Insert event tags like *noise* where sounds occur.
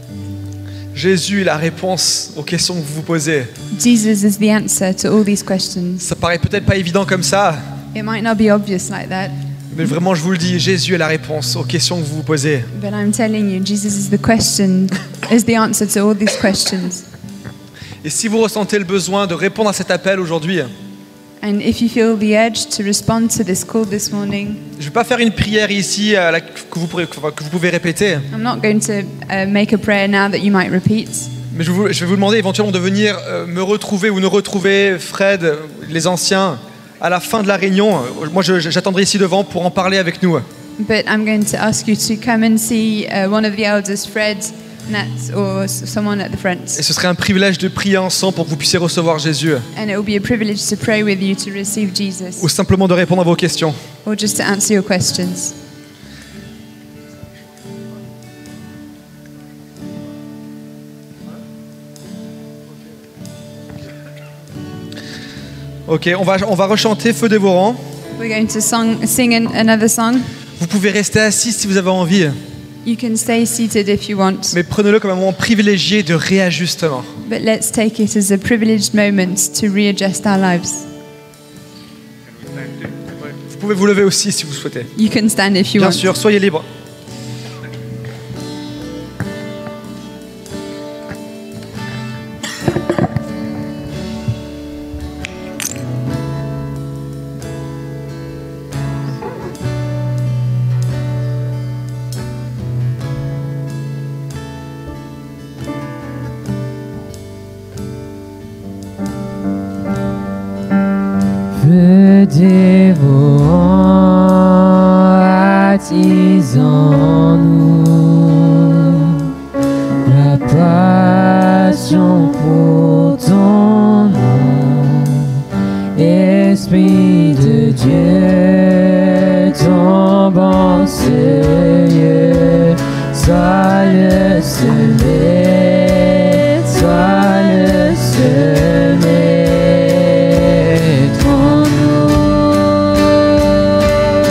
Jésus est la réponse aux questions que vous vous posez. Jesus is the answer to all these questions. Ça paraît peut-être pas évident comme ça, It might not be obvious like that, mais vraiment, je vous le dis, Jésus est la réponse aux questions que vous vous posez. but I'm telling you, Jesus is the *laughs* question, is the answer to all these questions. Et si vous ressentez le besoin de répondre à cet appel aujourd'hui, And if you feel the urge to respond to this call this morning, je ne vais pas faire une prière ici à la- que, vous pourrez- enfin, que vous pouvez répéter, I'm not going to uh, make a prayer now that you might repeat. mais je, vous- je vais vous demander éventuellement de venir euh, me retrouver ou nous retrouver, Fred, euh, les anciens, à la fin de la réunion. Euh, Moi, je- j'attendrai ici devant pour en parler avec nous. But I'm going to ask you to come and see uh, one of the elders, Fred, Nat, or s- someone at the Et front. ce serait un privilège de prier ensemble pour que vous puissiez recevoir Jésus, And it will be a privilege to pray with you to receive Jesus ou simplement de répondre à vos questions. or just to answer your questions. Ok, on va, on va rechanter Feu dévorant. We're going to song, sing an, another song. Vous pouvez rester assis si vous avez envie, You can stay seated if you want, mais prenez-le comme un moment privilégié de réajustement. but let's take it as a privileged moment to readjust our lives. Vous pouvez vous lever aussi si vous souhaitez. You can stand if you Bien want. sûr, soyez libre. Feu dévorant, attise en nous la passion pour ton nom, Esprit de Dieu, tombe en ce lieu, sois le sommet, sois le sommet, ton